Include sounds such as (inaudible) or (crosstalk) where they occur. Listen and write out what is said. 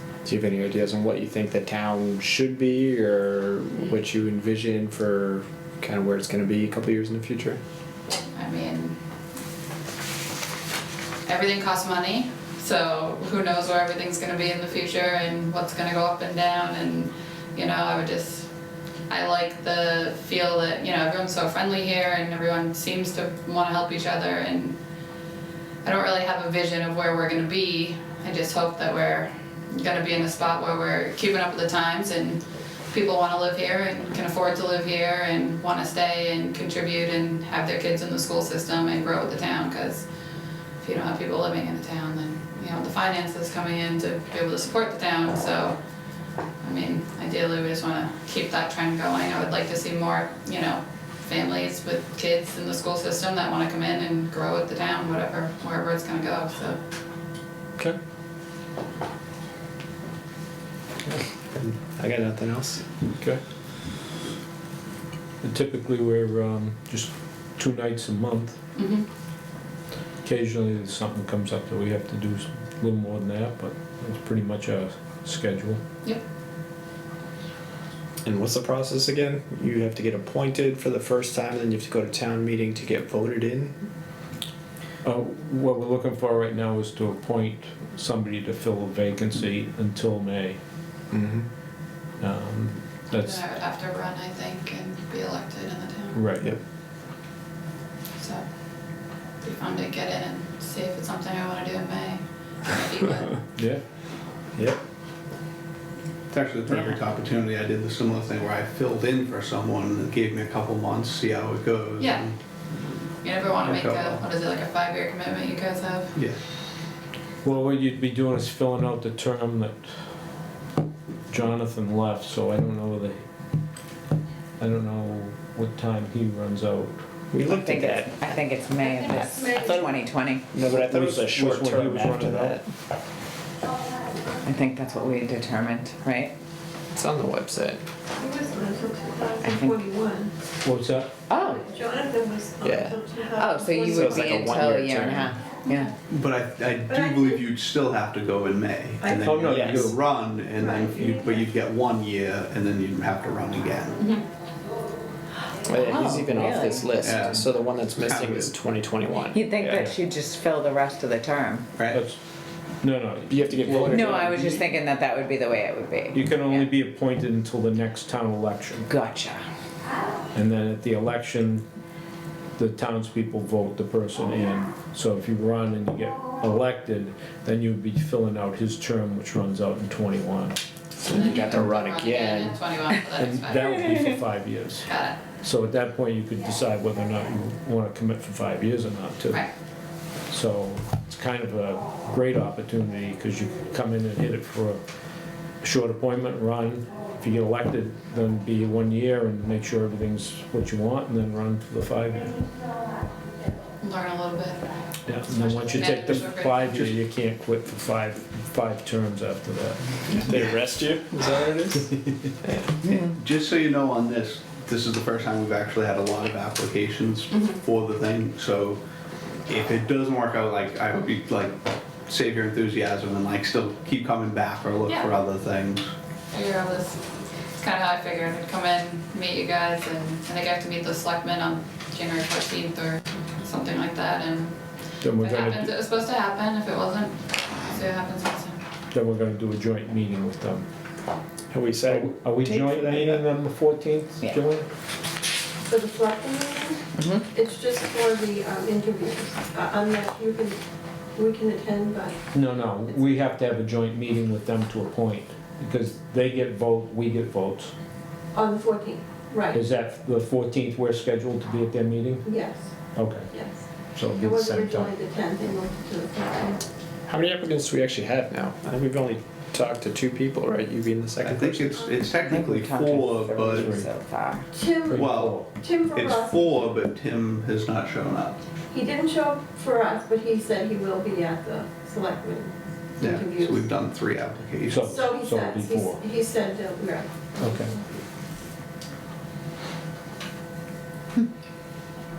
Do you have any ideas on what you think the town should be, or what you envision for kind of where it's going to be a couple years in the future? I mean, everything costs money, so who knows where everything's gonna be in the future and what's gonna go up and down and, you know, I would just, I like the feel that, you know, everyone's so friendly here and everyone seems to wanna help each other and I don't really have a vision of where we're gonna be. I just hope that we're gonna be in a spot where we're keeping up with the times and people wanna live here and can afford to live here and wanna stay and contribute and have their kids in the school system and grow with the town, cause if you don't have people living in the town, then, you know, the finances coming in to be able to support the town, so I mean, ideally, we just wanna keep that trend going. I would like to see more, you know, families with kids in the school system that wanna come in and grow with the town, whatever, wherever it's gonna go, so. Okay. I got nothing else. Okay. And typically, we're um, just two nights a month. Mm-hmm. Occasionally, there's something comes up that we have to do s- a little more than that, but it's pretty much our schedule. And what's the process again? You have to get appointed for the first time, then you have to go to town meeting to get voted in. Uh, What we're looking for right now is to appoint somebody to fill a vacancy until May. Mm-hmm. Um, Then That's, I would have to run, I think, and be elected in the town, right. Yep. so. Be fun to get in and see if it's something I wanna do in May. Maybe, but- Yeah, Yep. It's actually the perfect opportunity. I did the similar thing where I filled in for someone and it gave me a couple months, see how it goes. Yeah. You never wanna make Okay. a, what is it, like a five-year commitment you guys have? Yeah. well, what you'd be doing is filling out the term that Jonathan left, so I don't know whether, I don't know what time he runs out. We I looked at think that. it's, I think it's May of this, May. 2020. No, but I thought it was a Which- short which one he term was after running that. I think that's what we had determined, right? It's on the website. He was until 2041. What's that? Oh, Jonathan was um, Yeah. until 2041. oh, so you So would it's like be a until one-year a year and term. a half, yeah. But I, I But I do believe you'd still have to go in May. And then Oh, no, you'd- yes. you'd run and then Right. you, but you'd get one year and then you'd have to run again. yeah, he's Wow, even off really? this list. Yeah. So the one that's missing Kind of. is 2021. You'd think Yeah. that she'd just fill the rest of the term. Right? That's, no, no, You have to get voted No, in. I was just thinking that that would be the way it would be. you can only Yeah. be appointed until the next town election. Gotcha. And then at the election, the townspeople vote the person in. So if you run and you get elected, then you'd be filling out his term, which runs out in twenty-one. So you got to run in again. 21 for the (laughs) And next that five. would be (laughs) for five years. Got So at that point, you could decide whether or not you want to commit for five years or not it, too. right. So it's kind of a great opportunity because you can come in and hit it for a short appointment run. If you get elected, then be one year and make sure everything's what you want and then run for the five year. Learn a little bit. Yeah, and then once you take the five year, you can't quit for five, five terms after that. (laughs) They arrest you. Is that what it is? Just so you know on this, this is the first time we've actually had a lot of applications Mm-hmm. for the thing, so if it doesn't work out, like, I hope you, like, save your enthusiasm and like still keep coming back or look Yeah. for other things. Figure out this, it's kind of how I figured, I'd come in, meet you guys, and I think I have to meet the selectmen on January fourteenth or something like that, and Then we're if it happens, it gonna, was supposed to happen, if it wasn't, see what happens next time. then we're gonna do a joint meeting with them. Have we Are said we- Are we Date for joint that meeting yet? on the fourteenth, Yeah. Joanne? For the selectmen meeting? Mm-hmm. It's just for the um, interviews. Uh, I'm not, you can, we can attend, but No, no, we have to have a joint meeting with them to appoint because they get vote, we get votes. on the 14th, right? Is that the fourteenth we're scheduled to be at their meeting? Yes, Okay, yes. so it'll be It the was same originally time. the 10th, they moved it to the 14th. how many applicants do we actually have now? I think we've only talked to two people, right? You being the I second. think it's, it's I think technically we've talked to four, three but So far. Tim, Pretty Well- Tim it's Verrus, four, but Tim has not shown up. he didn't show up for us, but he said he will be at the selectmen Yeah, so we've interviews. done three So- applications. So he so it'll be says, he's- four. he said, uh, right. cool. Okay,